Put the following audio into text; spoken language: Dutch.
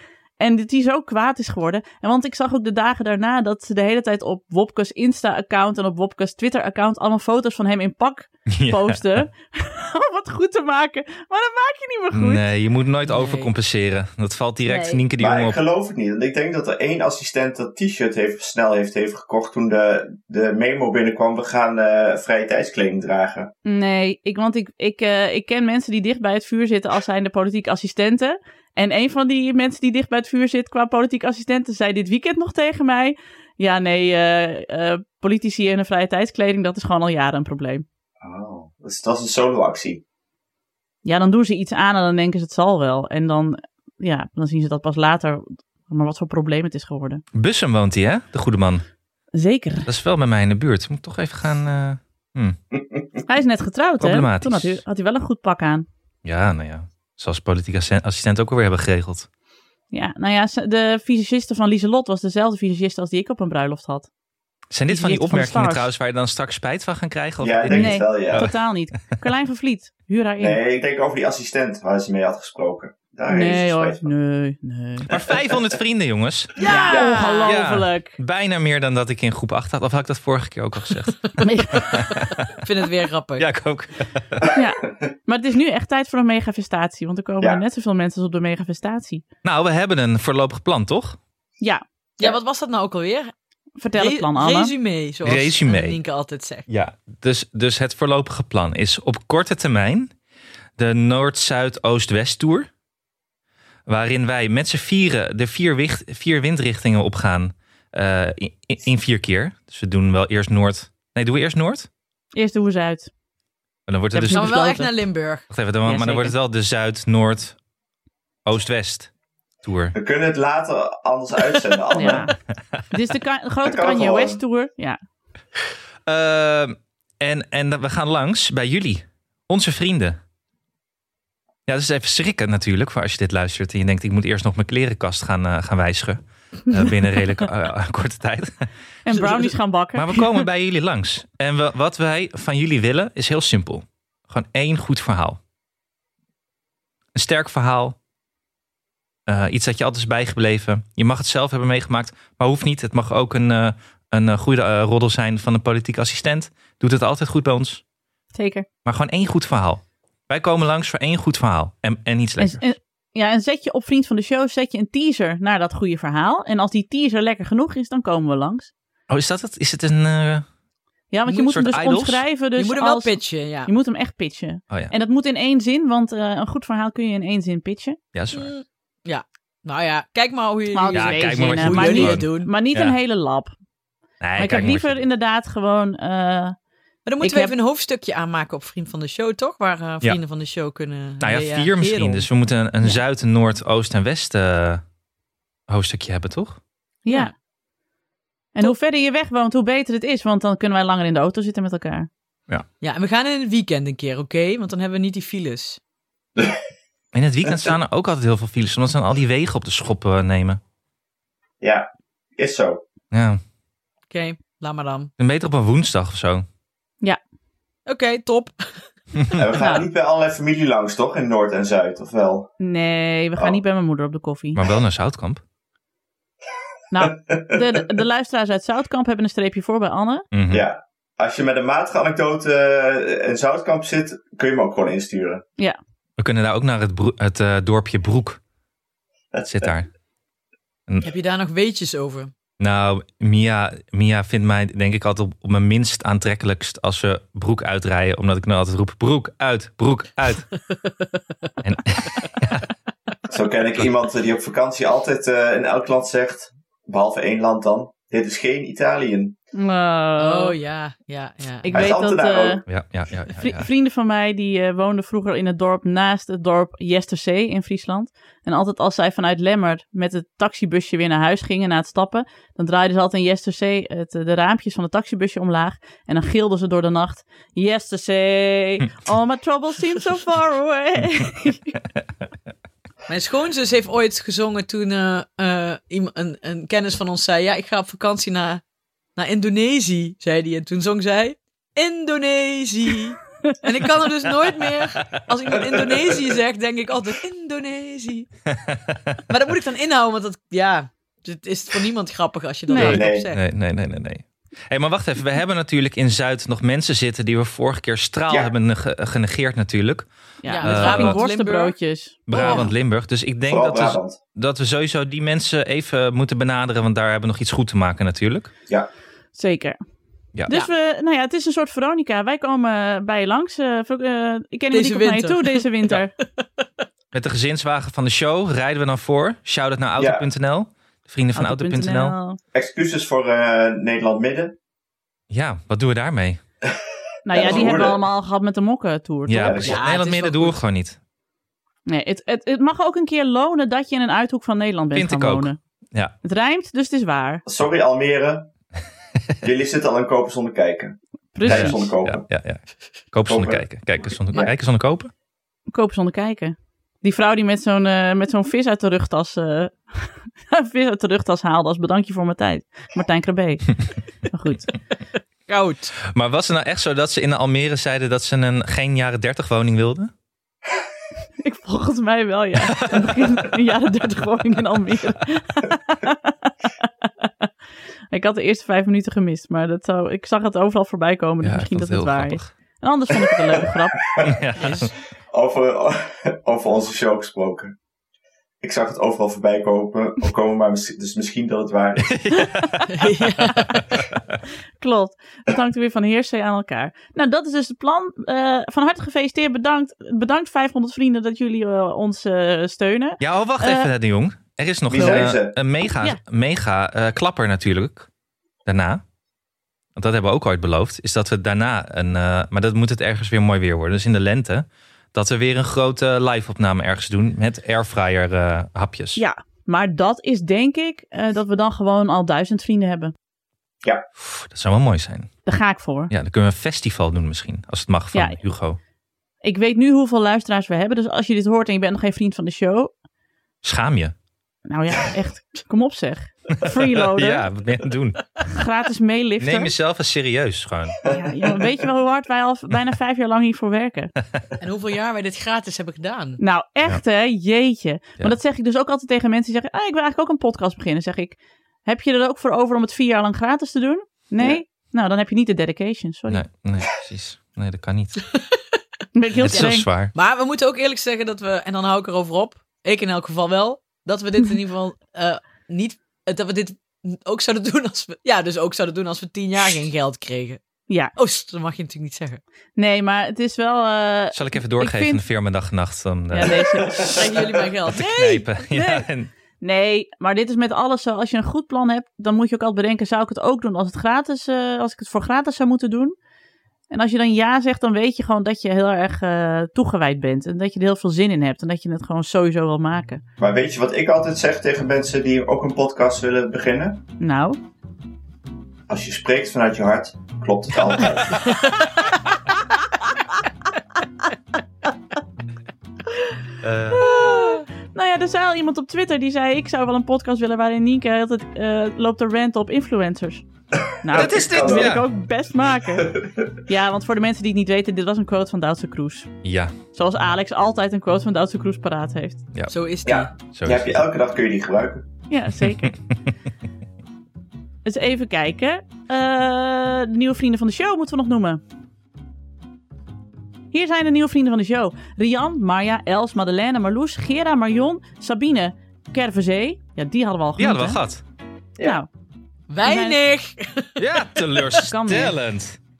En dat hij zo kwaad is geworden. En want ik zag ook de dagen daarna dat ze de hele tijd op Wopkes Insta-account en op Wopkes Twitter-account allemaal foto's van hem in pak Ja. posten. om het goed te maken. Maar dat maak je niet meer goed. Nee, je moet nooit Nee. overcompenseren. Dat valt direct Nee. Nienke die Maar jongen ik op. geloof het niet. Want ik denk dat er één assistent dat t-shirt heeft, snel heeft, heeft gekocht toen de, de memo binnenkwam. We gaan eh, vrije tijdskleding dragen. Nee, ik, want ik, ik, eh, ik ken mensen die dicht bij het vuur zitten als zijnde politiek assistenten. En een van die mensen die dicht bij het vuur zit qua politiek assistenten zei dit weekend nog tegen mij. Ja, nee, eh, eh, politici in een vrije tijdskleding, dat is gewoon al jaren een probleem. Oh. Dus dat is een solo-actie. Ja, dan doen ze iets aan en dan denken ze het zal wel. En dan, ja, dan zien ze dat pas later, maar wat voor probleem het is geworden. Bussum woont hij, hè? De goede man. Zeker. Dat is wel bij mij in de buurt. Moet ik toch even gaan... eh, Hij is net getrouwd, hè? Problematisch. Toen had hij, had hij wel een goed pak aan. Ja, nou ja. Zoals politiek assen- assistent ook alweer hebben geregeld. Ja, nou ja, ze- de visagiste van Lieselot was dezelfde visagiste als die ik op een bruiloft had. Zijn dit Die van ligt van die de opmerkingen stars. trouwens waar je dan straks spijt van gaan krijgen? Of ja, ik dit denk niet? Nee. het wel, ja. Oh, Totaal niet. Carlijn van Vliet, huur haar in. Nee, ik denk over die assistent waar ze mee had gesproken. Daar heeft Nee het hoor, spijt van. nee, nee. Maar 500 vrienden, jongens. Ah. Ja, ongelooflijk. Bijna meer dan dat ik in groep 8 had. Of had ik dat vorige keer ook al gezegd? Ik vind het weer grappig. ja, ik ook. Ja. Maar het is nu echt tijd voor een megafestatie, want er komen Ja. net zoveel mensen als op de megafestatie. Nou, we hebben een voorlopig plan, toch? Ja, Ja, wat was dat nou ook alweer? vertel het Re- plan, Anne. Resume, zoals Resume. eh, Nienke altijd zegt. Ja. Dus, dus het voorlopige plan is op korte termijn de Noord-Zuid-Oost-West-tour. Waarin wij met z'n vieren de vier, wicht- vier windrichtingen opgaan eh, in, in vier keer. Dus we doen wel eerst Noord. Nee, doen we eerst Noord? Eerst doen we ze uit. Dan wordt het Ja, dus Dan precies. wel besloten. echt naar Limburg. Wacht even, dan, maar dan wordt het wel de Zuid, Noord, Oost, West tour. We kunnen het later anders uitzenden, Anne. Ja. Dit is de ka- grote Dat kan Kanye gewoon. West Tour. Ja. Ehm, en, en dat- we gaan langs bij jullie, onze vrienden. Ja, dat is even schrikken natuurlijk voor als je dit luistert en je denkt ik moet eerst nog mijn klerenkast gaan, eh, gaan wijzigen. eh, binnen redelijk eh, korte tijd. En brownies gaan bakken. Maar we komen bij jullie langs. En we- wat wij van jullie willen is heel simpel. Gewoon één goed verhaal. Een sterk verhaal. Eh, iets dat je altijd is bijgebleven. Je mag het zelf hebben meegemaakt, maar hoeft niet. Het mag ook een, eh, een eh, goede eh, roddel zijn van een politiek assistent. Doet het altijd goed bij ons. Zeker. Maar gewoon één goed verhaal. Wij komen langs voor één goed verhaal. En, en iets En, lekkers. en- ja, en zet je op Vriend van de Show zet je een teaser naar dat goede verhaal. En als die teaser lekker genoeg is, dan komen we langs. Oh, is dat het? Is het een... eh, Ja, want je Een moet hem soort dus idols? omschrijven. Dus je moet hem wel als- pitchen, ja. Je moet hem echt pitchen. Oh ja. En dat moet in één zin, want eh, een goed verhaal kun je in één zin pitchen. Ja, sorry. Mm, ja. Nou ja, kijk maar hoe jullie, Maar Ja, dus kijk één zin, maar wat je hè, hoe moet maar jullie doen. het niet, doen. Maar maar niet Ja. een hele lab. Nee, Maar ik kijk had maar wat liever je- inderdaad gewoon... eh, dan Ik moeten we heb- even een hoofdstukje aanmaken op Vriend van de Show, toch? Waar eh, vrienden van de show kunnen eh, Nou ja, reageren. vier misschien. Dus we moeten een, een Zuid, een Noord, Oost en West eh, hoofdstukje hebben, toch? ja. Ja. En hoe verder je weg woont, hoe beter het is. Want dan kunnen wij langer in de auto zitten met elkaar. Ja, en we gaan in het weekend een keer, oké? Want dan hebben we niet die files. In het weekend staan er ook altijd heel veel files, omdat ze dan al die wegen op de schop eh, nemen. Ja, is zo. Ja, Oké, laat maar dan. dan beter op een woensdag of zo. Oké, top. En we gaan Nou. niet bij allerlei familie langs, toch? In Noord en Zuid, of wel? Nee, we gaan Oh. niet bij mijn moeder op de koffie. Maar wel naar Zoutkamp. Nou, de, de, de luisteraars uit Zoutkamp hebben een streepje voor bij Anne. Mhm. Ja. Als je met een matige anekdote eh, in Zoutkamp zit, kun je me ook gewoon insturen. We kunnen daar ook naar het, broe- het eh, dorpje Broek. Dat zit daar. Heb je daar nog weetjes over? Nou, Mia, Mia vindt mij denk ik altijd op, op mijn minst aantrekkelijkst als we broek uitrijden. Omdat ik nou altijd roep, broek uit, broek uit. en, Zo ken ik iemand eh, die op vakantie altijd eh, in elk land zegt, behalve één land dan, dit is geen Italië. Oh, Eh, Oh, ja, ja, ja. Ik Hij is weet dat ambtenaar eh, ook. ja, ja, ja, ja, vri- ja. vrienden van mij die eh, woonden vroeger in het dorp naast het dorp Jesterzee in Friesland. En altijd als zij vanuit Lemmer met het taxibusje weer naar huis gingen na het stappen, dan draaiden ze altijd in Jesterzee het, eh, de raampjes van het taxibusje omlaag. En dan gilden ze door de nacht: Jesterzee, all my troubles seem so far away. Mijn schoonzus heeft ooit gezongen toen eh, eh, iem- een, een kennis van ons zei: Ja, ik ga op vakantie naar, naar Indonesië, zei die. En toen zong zij: Indonesië. en ik kan er dus nooit meer, als iemand Indonesië zegt, denk ik altijd: Indonesië. maar dat moet ik dan inhouden, want dat, ja, het is voor niemand grappig als je dat Nee. hardop Nee. zegt. Nee, nee, nee, nee. nee. hey, maar wacht even. We hebben natuurlijk in Zuid nog mensen zitten die we vorige keer straal Ja. hebben nege- genegeerd natuurlijk. ja, Ja, met eh, Rabin Limburg. worstenbroodjes. Brabant-Limburg. Dus ik denk Oh. Vooral dat we, Brabant. dat we sowieso die mensen even moeten benaderen. Want daar hebben we nog iets goed te maken natuurlijk. Zeker. Ja. Dus Ja. we, nou ja, het is een soort Veronica. Wij komen eh, bij je langs. eh, ver- eh, ik ken jullie Deze komt naar je winter. toe deze winter. Met de gezinswagen van de show rijden we dan voor. Shout-out naar Ja. auto.nl. De vrienden van auto.nl. Excuses voor eh, Nederland Midden. Ja, wat doen we daarmee? Nou ja, Ja, die dat hebben we hoorde. allemaal gehad met de mokken tour. Ja, Ja, precies. het is Nederland wel midden doen we goed. gewoon niet. Nee, het, het, het mag ook een keer lonen dat je in een uithoek van Nederland bent Vind gaan ik ook. wonen. Ja. Het rijmt, dus het is waar. Sorry Almere. Jullie zitten al in kopen zonder kijken. Precies. Kijken zonder kopen. Ja, ja, ja. Kopen zonder Kopen. kijken. Kijken zonder, Ja. kijken zonder kopen. Kopen zonder kijken. Die vrouw die met zo'n eh, met zo'n vis uit de rugtas, eh, vis uit de rugtas haalde als bedankje voor mijn tijd. Martijn Krabbe. maar goed. Koud. Maar was het nou echt zo dat ze in Almere zeiden dat ze een geen jaren 30 woning wilden? Ik volgens mij wel, ja. Aan het begin van de jaren 30 woning in Almere. ik had de eerste vijf minuten gemist, maar dat zou, ik zag het overal voorbij komen, dus Ja, ik misschien dat vond het heel waar is. grappig. En anders vond ik het een leuke grap. Ja. Over, over onze show gesproken. Ik zag het overal voorbij komen, komen maar misschien- dus misschien dat het waar is. Klopt. Het hangt er weer van heersee aan elkaar. Nou, dat is dus het plan. Eh, van harte gefeliciteerd. Bedankt, bedankt 500 vrienden dat jullie eh, ons eh, steunen. Ja, oh, wacht Eh, even, de Jong. Er is nog wie een, zijn eh, ze? een mega, Ja. mega eh, klapper natuurlijk. Daarna. Want dat hebben we ook ooit beloofd. Is dat we daarna een. eh, maar dat moet het ergens weer mooi weer worden. Dus in de lente. Dat we weer een grote live-opname ergens doen. Met airfryer eh, hapjes. Ja, maar dat is denk ik eh, dat we dan gewoon al duizend vrienden hebben. Pff, dat zou wel mooi zijn. Daar ga ik voor. Ja, dan kunnen we een festival doen misschien. Als het mag van Ja. Hugo. Ik weet nu hoeveel luisteraars we hebben. Dus als je dit hoort en je bent nog geen vriend van de show. Schaam je. Nou ja, echt. Kom op zeg. Freeloader. Ja, wat ben je aan het doen? Gratis meelifter. Neem jezelf eens serieus gewoon. Ja, jongen, weet je wel hoe hard wij al v- bijna vijf jaar lang hiervoor werken? En hoeveel jaar wij dit gratis hebben gedaan. Nou, echt hè? Jeetje. Ja. Maar dat zeg ik dus ook altijd tegen mensen die zeggen... Ah, ik wil eigenlijk ook een podcast beginnen. Zeg ik, heb je er ook voor over om het vier jaar lang gratis te doen? Nee? Nou, dan heb je niet de dedication, sorry. Nee, nee, precies. Nee, dat kan niet. Dan ben ik heel Het is zo streng. zwaar. Maar we moeten ook eerlijk zeggen dat we, en dan hou ik erover op, ik in elk geval wel, dat we dit in ieder geval eh, niet, dat we dit ook zouden doen als we, ja, dus ook zouden doen als we tien jaar geen geld kregen. Ja. Oh, st, dat mag je natuurlijk niet zeggen. Nee, maar het is wel... eh, Zal ik even doorgeven vind- in de firma dag en nacht? Dan, eh, ja, deze. Krijgen jullie mijn geld? Nee! knijpen. Ja, en, Nee, maar dit is met alles zo. Als je een goed plan hebt, dan moet je ook altijd bedenken: zou ik het ook doen als, het gratis, eh, als ik het voor gratis zou moeten doen? En als je dan ja zegt, dan weet je gewoon dat je heel erg eh, toegewijd bent. En dat je er heel veel zin in hebt. En dat je het gewoon sowieso wil maken. Maar weet je wat ik altijd zeg tegen mensen die ook een podcast willen beginnen? Nou, Als je spreekt vanuit je hart, klopt het altijd. eh, nou ja, er zei al iemand op Twitter die zei: Ik zou wel een podcast willen waarin Nienke altijd eh, loopt te ranten op influencers. Nou, dat is dit. dat wil ik Ja. ook best maken. Ja, want voor de mensen die het niet weten, dit was een quote van Duitse Kroes. ja, Zoals Alex altijd een quote van Duitse Kroes paraat heeft. Zo is die. ja, zo die is heb je, het. elke dag kun je die gebruiken. Ja, zeker. dus even kijken. Eh, de nieuwe vrienden van de show moeten we nog noemen. Hier zijn de nieuwe vrienden van de show. Rian, Marja, Els, Madeleine, Marloes, Gera, Marion, Sabine, Kervezee. Ja, die hadden we al Die genoemd. hadden we al gehad. hè? Nou, Weinig! Ja, teleurstellend.